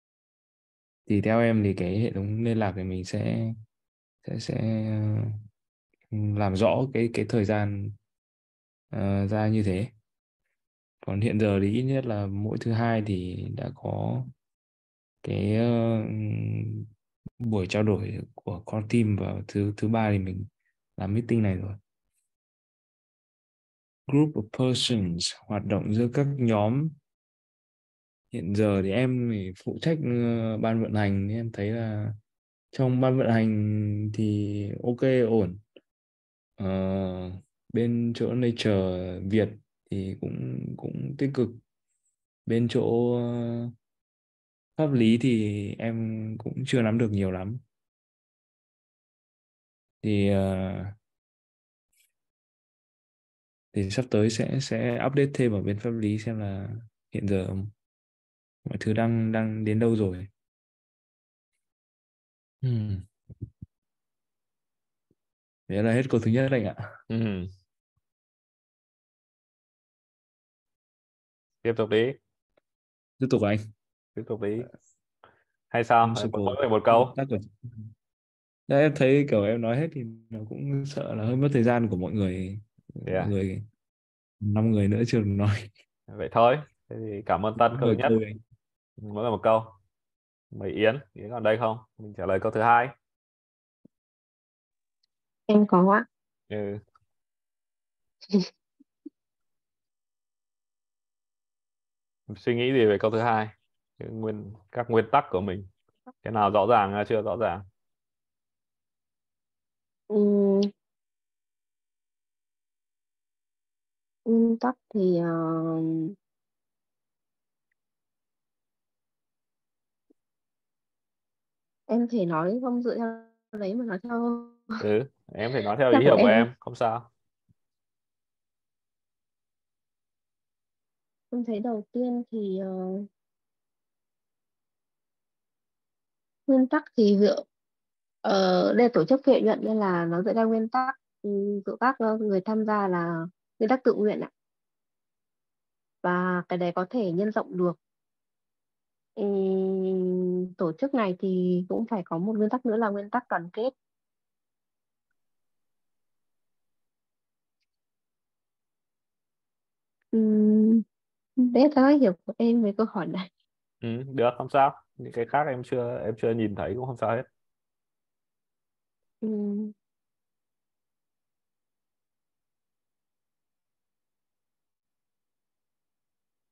Thì theo em thì cái hệ thống liên lạc thì mình sẽ sẽ sẽ ừ, làm rõ cái cái thời gian uh, ra như thế. Còn hiện giờ thì ít nhất là mỗi thứ hai thì đã có cái uh, buổi trao đổi của con team vào thứ thứ ba thì mình làm meeting này rồi. Group of persons hoạt động giữa các nhóm. Hiện giờ thì em thì phụ trách ờ, ban vận hành thì em thấy là trong ban vận hành thì ok ổn. Ờ, bên chỗ nature Việt thì cũng cũng tích cực. Bên chỗ pháp lý thì em cũng chưa nắm được nhiều lắm thì uh, thì sắp tới sẽ sẽ update thêm ở bên pháp lý xem là hiện giờ mọi thứ đang đang đến đâu rồi hmm. Đấy là hết câu thứ nhất anh ạ. Ừ. Tiếp tục đi, Tiếp tục anh. Tiếp tục đi. Hay sao? Em cổ mỗi người một câu. Đấy, em thấy kiểu em nói hết thì nó cũng sợ là hơi mất thời gian của mọi người. Yeah. Mọi người năm người nữa chưa được nói. Vậy thôi. Thế thì cảm ơn Tân Mời nhất. anh. Mỗi người một câu. Mời Yến. Yến còn đây không? Mình trả lời câu thứ hai. Em có ạ. Ừ. Suy nghĩ gì về câu thứ hai? Cái nguyên các nguyên tắc của mình. Cái nào rõ ràng hay chưa rõ ràng? Ừm, nguyên tắc thì ờ, em thể nói không dựa theo đấy mà nói theo Ừ. Em phải nói theo ý hiểu của em. em, không sao. Em thấy đầu tiên thì ờ, nguyên tắc thì dựa uh, đây tổ chức thiện nguyện nên là nó dựa theo nguyên tắc ừ, tự của các người tham gia là nguyên tắc tự nguyện ạ. Và cái đấy có thể nhân rộng được. Ừm, tổ chức này thì cũng phải có một nguyên tắc nữa là nguyên tắc đoàn kết. Ừm, đấy là hiểu của em về câu hỏi này. Ừ, được, không sao. Những cái khác em chưa em chưa nhìn thấy cũng không sao hết. ừ.